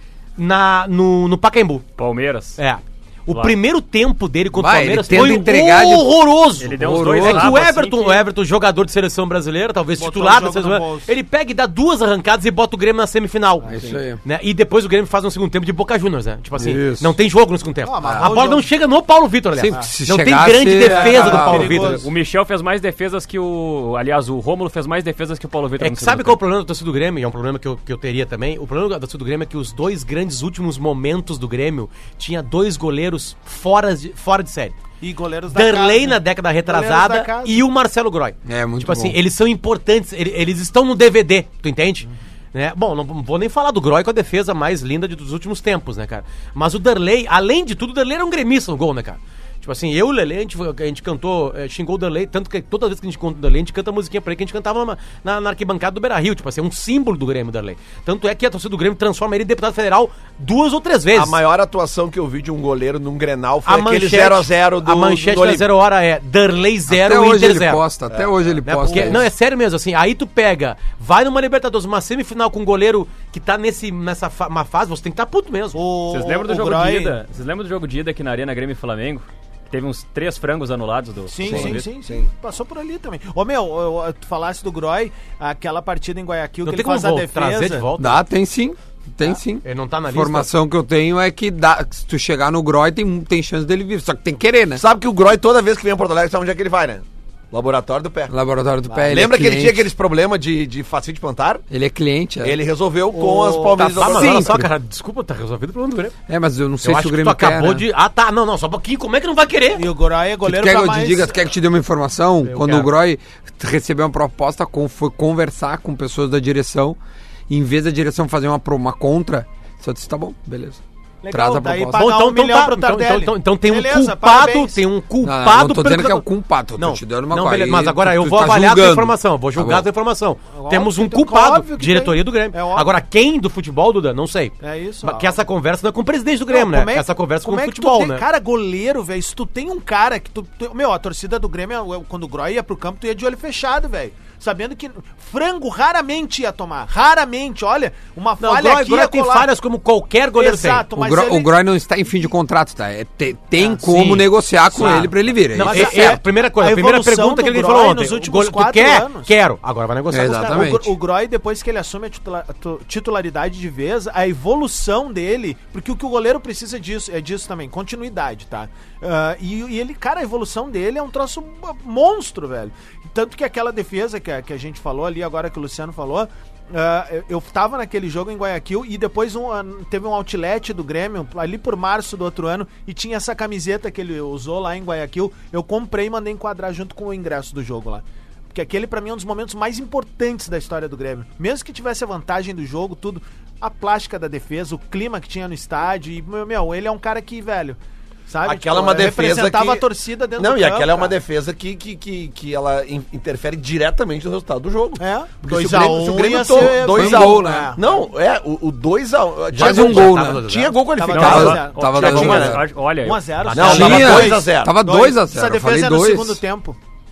Na, no, no Pacaembu. Palmeiras. É. O Lá. primeiro tempo dele contra Vai, o Palmeiras ele tenta foi um entregar de- horroroso. Ele deu uns dois É que o lados, assim, Everton, que- o Everton, jogador de seleção brasileira, talvez Botou titular da o jogo seleção no brasileira, bolso. ele pega e dá duas arrancadas e bota o Grêmio na semifinal. É isso aí. Né? E depois o Grêmio faz um segundo tempo de Boca Juniors, né? Tipo assim, Isso. não tem jogo no segundo tempo. Não, mas a não é o bola não jogo. chega no Paulo Vitor, Sim, aliás. se não tem chegasse, é grande defesa do era Paulo perigoso. Vitor. O Michel fez mais defesas que o. Aliás, o Rômulo fez mais defesas que o Paulo Vitor. É no que segundo sabe qual é o tempo. problema da torcida do Grêmio? E é um problema que eu, que eu teria também. O problema da torcida do Grêmio é que os dois grandes últimos momentos do Grêmio tinha dois goleiros fora de, fora de série. E goleiros da Darley casa. na década Goleiros da retrasada casa. e o Marcelo Groy. É, muito Tipo assim, bom. eles são importantes, ele- eles estão no DVD, tu entende? Uhum. Né? Bom, não vou nem falar do Groy com a defesa mais linda de- dos últimos tempos, né, cara? Mas o Darley, além de tudo, o Darley era um gremista no gol, né, cara? Tipo assim, eu e o Lelê, a gente, foi- a gente cantou, eh, xingou o Darley, tanto que toda vez que a gente conta o Darley, a gente canta a musiquinha pra ele que a gente cantava na, na- na arquibancada do Beira-Rio, tipo assim, é um símbolo do Grêmio, o Darley. Tanto é que a torcida do Grêmio transforma ele em deputado federal duas ou três vezes. A maior atuação que eu vi de um goleiro num Grenal foi A É aquele manchete, 0x0 do a manchete do da zero hora é Darley Até 0 hoje Inter ele 0. posta, até hoje ele Né? posta. Porque, isso. não, é sério mesmo, assim, aí tu pega, vai numa Libertadores, uma semifinal com um goleiro que tá nesse, nessa fa- uma fase, você tem que estar puto mesmo. O- Vocês lembram do o jogo Groy- de ida? Vocês lembram do jogo de ida aqui na Arena Grêmio e Flamengo? Que teve uns três frangos anulados do. Sim, do sim, Vitor? sim, sim, Passou por ali também. Ô, meu, eu- eu- tu falasse do Groy, aquela partida em Guayaquil Não que tem ele como faz a vol- defesa. trazer de volta. Dá, tem sim. Tem sim. Ele não tá na A lista. informação que eu tenho é que dá, se tu chegar no Groy, tem, tem chance dele vir. Só que tem que querer, né? Sabe que o Groy, toda vez que vem a Porto Alegre, sabe onde é que ele vai, né? Laboratório do Pé. Laboratório do Pé. ele Lembra é que ele tinha cliente. aqueles problemas de, de facite plantar? Ele é cliente, é. Ele resolveu com as Tá, palmeiras tá, mas Sim. olha só, Sempre. cara, desculpa, tá resolvido o problema do Grêmio. É, mas eu não sei eu se acho o que tu Grêmio acabou quer, né? de... Ah, tá, não, não, só um pouquinho, como é que não vai querer? E o Groy é Tu goleiro quer que pra eu te mais... diga, tu quer que te dê uma informação? Quando o quero. Groy recebeu uma proposta, com- foi conversar com pessoas da direção, e em vez da direção fazer uma, pro- uma contra, só disse, tá bom, beleza. Legal, Traz a daí proposta. paga- Bom, dar então, um então, milhão tá, pro então, Tardelli. então, então- então tem um Beleza, culpado, parabéns. tem um Não, culpado... não, não tô pelo- dizendo que é um culpado, tô Não, te dando uma não coisa, beleza, aí mas agora tu- eu tu vou tá avaliar a tua julgando. informação, vou Tá julgar a bom. tua informação. Óbvio, Temos um tem- culpado, óbvio que diretoria tem. do Grêmio. É óbvio. agora, quem do futebol, Duda, não sei. É isso, Mas ó. Que essa conversa não é com o presidente do Grêmio, Não, né? como é- Essa conversa é com como o é que tu futebol, tem- né? Cara, goleiro, velho, se tu tem um cara que tu, tu- Meu, a torcida do Grêmio, eu- quando o Groy ia pro campo, tu ia de olho fechado, velho. Sabendo que frango raramente ia tomar. Raramente, olha, uma Não, o falha Groy, aqui Groy ia tem colar. falhas como qualquer goleiro Exato, O, mas Gro- ele- o Groy não está em fim de contrato, tá? É, te- tem Ah, como sim. negociar com Claro. ele pra ele vir. tem. Não, isso mas é, a- é a primeira coisa, a, a primeira evolução pergunta que do ele Groy falou ontem. nos o últimos goleiro- tu quatro quer? anos. Quero. Agora vai negociar. É, com os Cara, caras. exatamente. O, Gro- o Groy, depois que ele assume a titula- tu- titularidade de vez, a evolução dele, porque o que o goleiro precisa disso é disso também, continuidade, tá? Ah, e, e ele, cara, a evolução dele é um troço monstro, velho. Tanto que aquela defesa que a, que a gente falou ali, agora que o Luciano falou, ah, eu- eu tava naquele jogo em Guayaquil e depois um, ah, teve um outlet do Grêmio, ali por março do outro ano, e tinha essa camiseta que ele usou lá em Guayaquil. Eu comprei e mandei enquadrar junto com o ingresso do jogo lá. Porque aquele pra mim é um dos momentos mais importantes da história do Grêmio. Mesmo que tivesse a vantagem do jogo, tudo, a plástica da defesa, o clima que tinha no estádio. E, meu, meu, ele é um cara que, velho. Sabe? Tipo, Aquela é uma defesa representava que... a torcida dentro Não, do e aquela campo, é uma cara. defesa que, que, que, que ela in- interfere diretamente no resultado do jogo. É. Porque se 2 a o Grêmio- se o um Grêmio ia tomou ser- 2 foi a um 1 gol, né? Não, é, o 2 a 1 Mais um gol, né? Tinha gol qualificado. Tava- Olha, tava já dando tinha- uma- Olha, 1 a 0. Não, Tinha- tava Tinha- 2 a 0. né? Tava 2 a 0. Essa eu falei defesa é no dois. segundo tempo.